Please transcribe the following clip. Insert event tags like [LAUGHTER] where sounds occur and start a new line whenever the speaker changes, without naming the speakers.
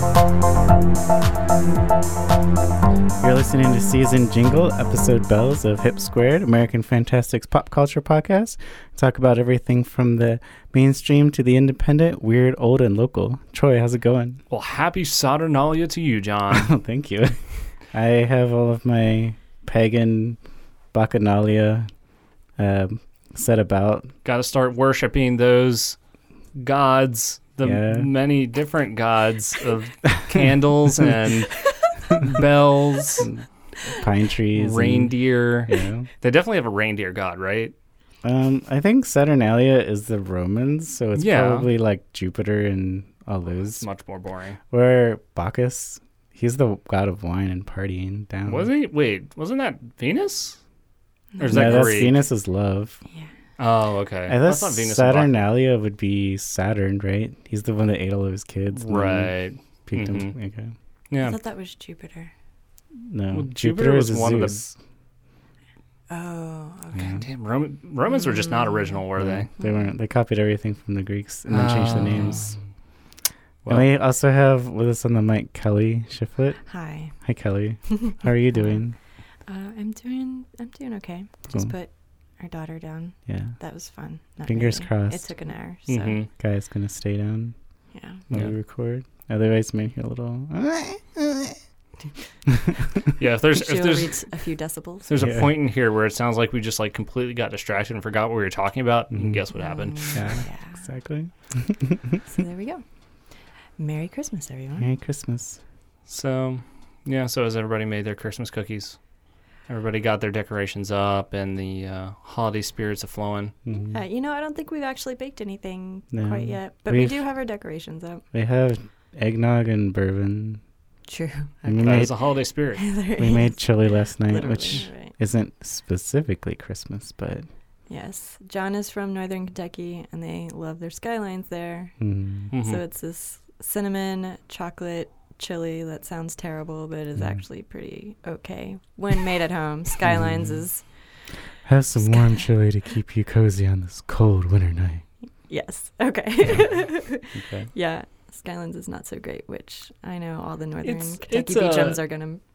You're listening to Season Jingle, episode bells of Hip Squared, American Fantastics pop culture podcast. Talk about everything from the mainstream to the independent, weird, old, and local. Troy, how's it going? [LAUGHS]
Well, happy Saturnalia to you, John.
Oh, thank you. [LAUGHS] I have all of my pagan bacchanalia um, set about.
Got to start worshiping those gods, the
Yeah.
many different gods of candles and bells,
Pine trees. and,
reindeer.
you know.
They definitely have a reindeer god, right?
Um, I think Saturnalia is the Romans, so it's
Yeah.
probably like Jupiter and all those.
It's much more boring.
Where Bacchus, he's the god of wine and partying down.
Was he? Wait, wasn't that Venus? Or is
No,
that
that's
Greek?
Venus is love.
Oh, okay.
I thought
not Venus. and Bacchus.
Saturnalia would be Saturn, right? He's the one that ate all of his kids. and then
Right.
Picked him.
Mhm.
Okay.
Yeah.
I thought that was Jupiter.
No.
Well,
Jupiter,
Jupiter
was
was
one
one of the-
of
Oh, okay.
Yeah.
Damn, Roman, Romans were just not original, were they?
They weren't. They copied everything from the Greeks and then changed the
Ah.
names.
Well-
and we also have with us on the mic Kelly Shiflet.
Hi.
Hi, Kelly. How are you doing?
Uh, I'm doing. I'm doing okay. Just
Cool.
put our daughter down.
Yeah.
That was fun. Not
Fingers
It
crossed. Mm-hmm.
took an hour. So
Mhm.
Guy's gonna stay down
yeah.
while
Yeah.
we record. Otherwise, you might hear a little.
Mm-hmm. Yeah, if
[LAUGHS]
there's if
She'll
there's
reach a few
if
decibels.
there's
Yeah.
a point in here where it sounds like we just like completely got distracted and forgot what we were talking about, you can
Mhm.
guess what happened.
Um,
Yeah.
yeah.
[LAUGHS] Exactly.
So there we go. Merry Christmas, everyone.
Merry Christmas.
So, yeah. So as everybody made their Christmas cookies, everybody got their decorations up, and the uh, holiday spirits are flowing.
Mhm.
Uh, you know, I don't think we've actually baked anything
No.
quite yet, but we
We've-
do have our decorations up.
We have eggnog and bourbon.
[LAUGHS] True.
And we
That
made
is a holiday
[LAUGHS]
spirit.
we made chili [LAUGHS] last night,
Literally,
which
right.
isn't specifically Christmas, but
Yes. John is from northern Kentucky, and they love their skylines there.
mm,
Mhm.
So it's this cinnamon chocolate chili that sounds terrible, but is
Mm-hmm.
Mm.
actually pretty okay when made at home. Skylines
Mm.
Mm-hmm.
is
[LAUGHS] have some warm chili to keep you cozy on this cold winter night.
yes, [LAUGHS] okay.
[LAUGHS] Okay.
[LAUGHS] yeah, Skylines is not so great, which I know all the northern
It's-
Kentucky
it's a-
Beachums are gonna.